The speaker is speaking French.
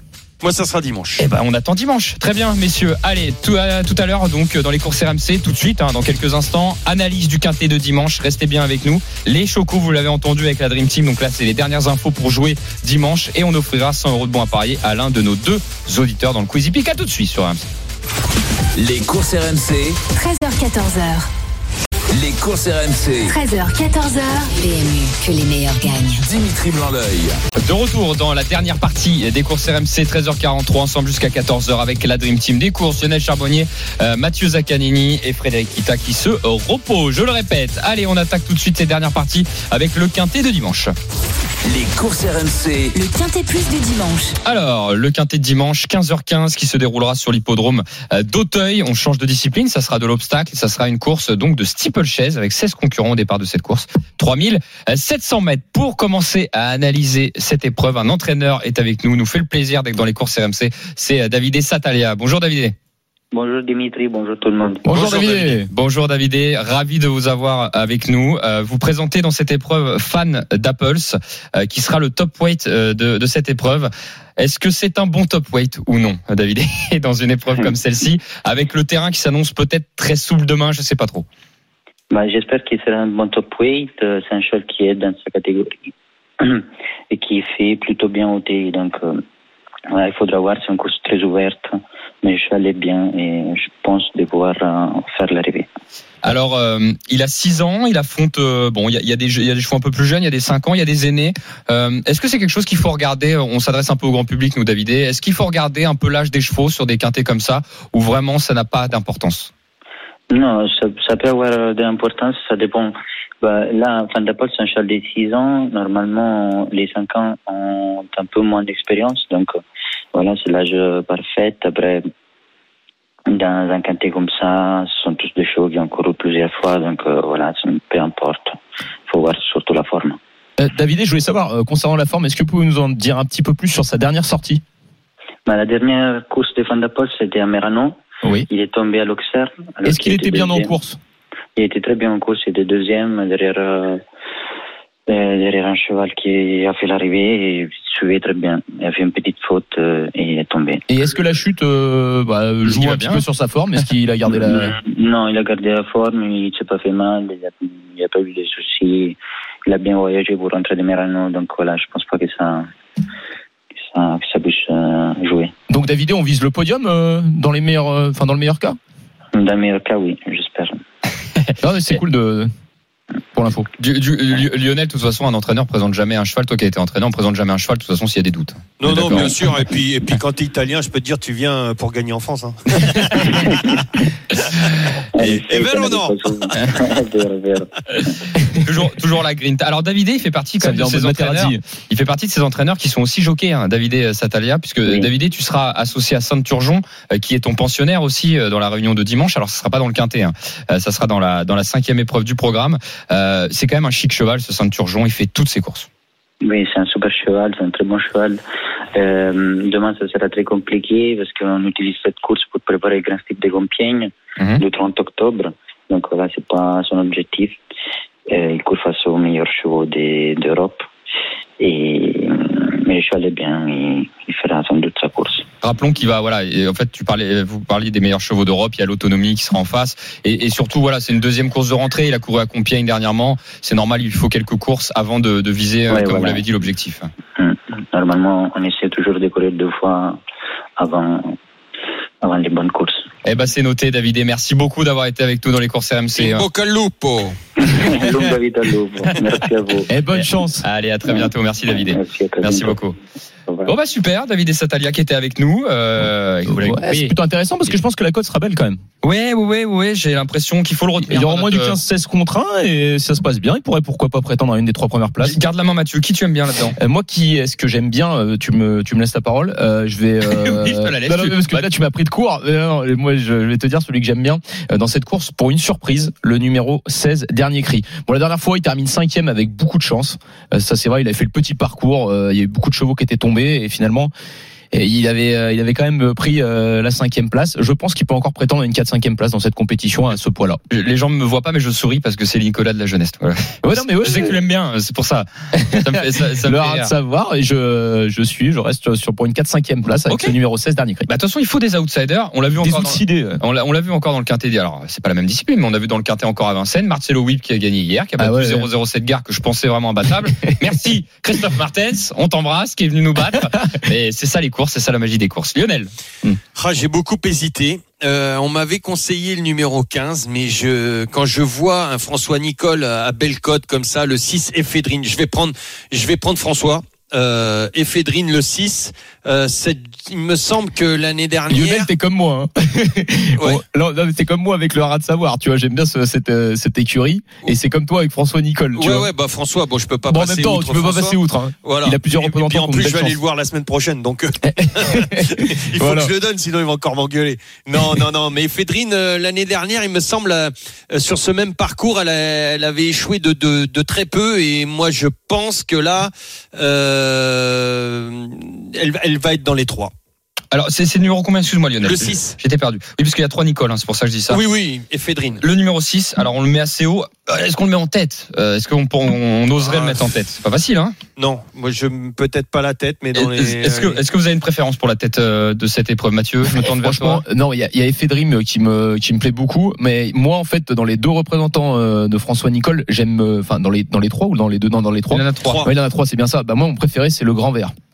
Moi ça sera dimanche. eh ben, on attend dimanche. Très bien, messieurs. Allez, tout à, tout à l'heure, donc, dans les courses RMC, tout de suite, hein, dans quelques instants, analyse du quintet de dimanche. Restez bien avec nous. Les chocos, vous l'avez entendu avec la Dream Team. Donc là, c'est les dernières infos pour jouer dimanche. Et on offrira 100 euros de bons à parier à l'un de nos deux auditeurs dans le Quizy Pick. À tout de suite sur RMC. Les courses RMC, 13h14h. Les courses RMC. 13h, 14h. PMU, que les meilleurs gagnent. Dimitri Blanc-L'œil. De retour dans la dernière partie des courses RMC, 13h43, ensemble jusqu'à 14h avec la Dream Team des courses, Lionel Charbonnier, euh, Mathieu Zaccanini et Frédéric Kita qui se reposent. Je le répète, allez, on attaque tout de suite ces dernières parties avec le quintet de dimanche. Les courses RMC, Le quintet plus du dimanche. Alors, le quintet de dimanche, 15h15, qui se déroulera sur l'hippodrome euh, d'Auteuil. On change de discipline, ça sera de l'obstacle, ça sera une course donc de steeplechase avec 16 concurrents au départ de cette course. 3700 mètres pour commencer à analyser cette épreuve. Un entraîneur est avec nous, nous fait le plaisir d'être dans les courses RMC. C'est euh, David Satalia. Bonjour David. Bonjour Dimitri, bonjour tout le monde. Bonjour, Bonjour, David. Bonjour David, ravi de vous avoir avec nous. Euh, vous présentez dans cette épreuve fan d'Apples, euh, qui sera le top weight euh, de, de cette épreuve. Est-ce que c'est un bon top weight ou non, David, dans une épreuve comme celle-ci, avec le terrain qui s'annonce peut-être très souple demain, je sais pas trop. Bah, J'espère qu'il sera un bon top weight. C'est un cheval qui est dans sa catégorie et qui fait plutôt bien au TI. Donc euh, voilà, il faudra voir. C'est une course très ouverte, mais cheval est bien et je pense de pouvoir euh, faire l'arrivée. Alors, euh, il a 6 ans, il affronte, euh, bon, il y a, y, des, il y a des chevaux un peu plus jeunes, il y a des 5 ans, il y a des aînés. Euh, Est-ce que c'est quelque chose qu'il faut regarder On s'adresse un peu au grand public, nous, David. Est-ce qu'il faut regarder un peu l'âge des chevaux sur des quintés comme ça, ou vraiment ça n'a pas d'importance? Non, ça, ça peut avoir de l'importance, ça dépend. Bah, là, Van der Poel, c'est un cheval de 6 ans. Normalement, les 5 ans ont un peu moins d'expérience. Donc, voilà, c'est l'âge parfait. Après, dans un quintet comme ça, ce sont tous des chevaux qui ont couru plusieurs fois. Donc, euh, voilà, ça- peu importe. Il faut voir surtout la forme. Euh, David, je voulais savoir, euh, concernant la forme, est-ce que vous pouvez nous en dire un petit peu plus sur sa dernière sortie? Bah, la dernière course de Van der Poel, c'était à Merano. Oui. Il est tombé à l'Auxerre. Est-ce qu'il était bien en course? Il était très bien en course, il était deuxième derrière, euh, euh, derrière un cheval qui a fait l'arrivée et il suivait très bien. Il a fait une petite faute euh, et il est tombé. Et est-ce que la chute euh, bah, joue un petit bien peu sur sa forme? Est-ce qu'il a gardé la... Euh, Non, il a gardé la forme, il ne s'est pas fait mal, il n'y a, pas eu de soucis. Il a bien voyagé pour rentrer de Merano, donc voilà, je pense pas que ça, que ça, que ça puisse euh, jouer. Donc David, on vise le podium euh, dans les meilleurs, euh, enfin dans le meilleur cas? Dans le meilleur cas, oui, j'espère. Non, mais C'est cool de pour l'info. Lionel, de toute façon, un entraîneur présente jamais un cheval. Toi qui as été entraîneur, on présente jamais un cheval. De toute façon, s'il y a des doutes. Non, non, bien sûr. Et puis, et puis quand t'es italien, je peux te dire, tu viens pour gagner en France. Hein. Allez, et vero, non Vero, vero. toujours, toujours la green. Alors David, il fait partie comme de ces entraîneurs. Il fait partie de ces entraîneurs qui sont aussi jockeys, hein, David Satalia, puisque Oui. David, tu seras associé à Saint-Turgeon, euh, qui est ton pensionnaire aussi euh, dans la réunion de dimanche. Alors, ce sera pas dans le quintet, hein. Euh, ça sera dans la dans la cinquième épreuve du programme. Euh, c'est quand même un chic cheval, ce Saint-Turgeon. Il fait toutes ses courses. Oui, c'est un super cheval, c'est un très bon cheval. Euh, demain, ça sera très compliqué parce qu'on utilise cette course pour préparer le Grand Style de Compiègne Mhm. le 30 octobre. Donc voilà, c'est pas son objectif. Euh, il court face aux meilleurs chevaux d'Europe. Et mais le cheval est bien, il, il fera sans doute sa course. Rappelons qu'il va, voilà, et en fait, tu parlais, vous parliez des meilleurs chevaux d'Europe. Il y a l'autonomie qui sera en face, et, et surtout, voilà, c'est une deuxième course de rentrée. Il a couru à Compiègne dernièrement. C'est normal, il faut quelques courses avant de, de viser, euh, Ouais, comme vous l'avez dit, l'objectif. Hum. Normalement, on essaie toujours de courir deux fois avant, avant les bonnes courses. Eh ben, c'est noté, David. Et merci beaucoup d'avoir été avec nous dans les courses RMC. In bocca al lupo. Merci à vous. Et bonne chance. Allez, à très bientôt. Merci, David. Merci, beaucoup. Au. Bon bah super, David et Satalia qui étaient avec nous. Euh, Ouais, c'est plutôt intéressant parce que je pense que la cote sera belle quand même. Ouais, ouais, ouais, ouais. J'ai l'impression qu'il faut le retenir. Il y aura au dans moins du notre- 15-16 contre 1 et si ça se passe bien, il pourrait pourquoi pas prétendre à une des trois premières places. Garde la main, Mathieu. Qui tu aimes bien là-dedans Euh, moi qui est-ce que j'aime bien euh, tu me tu me laisses la parole euh, je vais euh, Oui, je te la laisse, non, non, tu- parce que là tu m'as pris de court Euh, non, moi je, je vais te dire celui que j'aime bien euh, dans cette course pour une surprise le numéro 16 dernier cri bon la dernière fois il termine cinquième avec beaucoup de chance Euh, ça c'est vrai il a fait le petit parcours euh, il y a eu beaucoup de chevaux qui étaient tombés et finalement et il avait, euh, il avait quand même pris euh, la cinquième place. Je pense qu'il peut encore prétendre à une 4-5e place dans cette compétition à ce poids-là. Les gens ne me voient pas, mais je souris parce que c'est Nicolas de la jeunesse. Voilà. Ouais, non, mais ouais, je sais que tu l'aimes bien, c'est pour ça. ça me fait, ça, ça le hard savoir et je, je suis, je reste sur pour une 4-5e place avec le numéro 16 dernier cri. Bah, attention, il faut des outsiders. On l'a vu Des encore. dans-. On l'a, vu encore dans le quintet. Alors, c'est pas la même discipline, mais on a vu dans le quintet encore à Vincennes. Marcelo Whip qui a gagné hier, qui a Ah battu ouais, 007 Gare que je pensais vraiment imbattable. Merci Christophe Martens. On t'embrasse, qui est venu nous battre. Mais c'est ça les courses, c'est ça la magie des courses. Lionel. Ah, j'ai beaucoup hésité. Euh, on m'avait conseillé le numéro 15, mais je, quand je vois un François Nicole à belle cote comme ça, le 6 Ephedrine, je vais prendre, je vais prendre François. Euh, Ephedrine le 6. Euh, il me semble que l'année dernière. Lionel, t'es comme moi. Hein. Ouais. Bon, non, t'es comme moi avec le rat de savoir. Tu vois, j'aime bien ce- cette, euh, cette écurie. Et c'est comme toi avec François Nicole. Tu ouais, vois. ouais, bah François, bon, je peux pas bon, en passer même temps, outre tu peux pas passer outre. Hein. Voilà. Il a plusieurs Et- et puis représentants en plus, je vais aller le voir la semaine prochaine, donc euh, il faut Voilà. que je le donne, sinon il va encore m'engueuler. Non, non, non. Mais Fédrine, l'année dernière, il me semble, sur ce même parcours, elle, a- elle avait échoué de, de, de très peu, et moi, je pense que là, euh, elle, elle va être dans les trois. Alors, c'est, le numéro combien Excuse-moi, Lionel? Le 6. J'étais perdu. Oui, parce qu'il y a trois Nicole, hein, c'est pour ça que je dis ça. Oui, oui, et Fédrine. Le numéro 6, alors on le met assez haut. Euh, Est-ce qu'on le met en tête? Euh, Est-ce qu'on on, on oserait Ah, le mettre en tête? C'est pas facile, hein? Non, moi, je peut-être pas la tête, mais dans les. Est-ce est-ce que, est-ce que vous avez une préférence pour la tête euh, de cette épreuve, Mathieu? Je me tourne vers Franchement, toi. non, il y a, y a Dream qui me, qui me plaît beaucoup. Mais moi, en fait, dans les deux représentants euh, de François Nicole, j'aime, enfin, dans les, dans les trois ou dans les deux, non, dans les trois. Il y en a trois. Trois. Ouais, il y en a trois, c'est bien ça. Bah, moi, mon préféré, c'est le grand vert.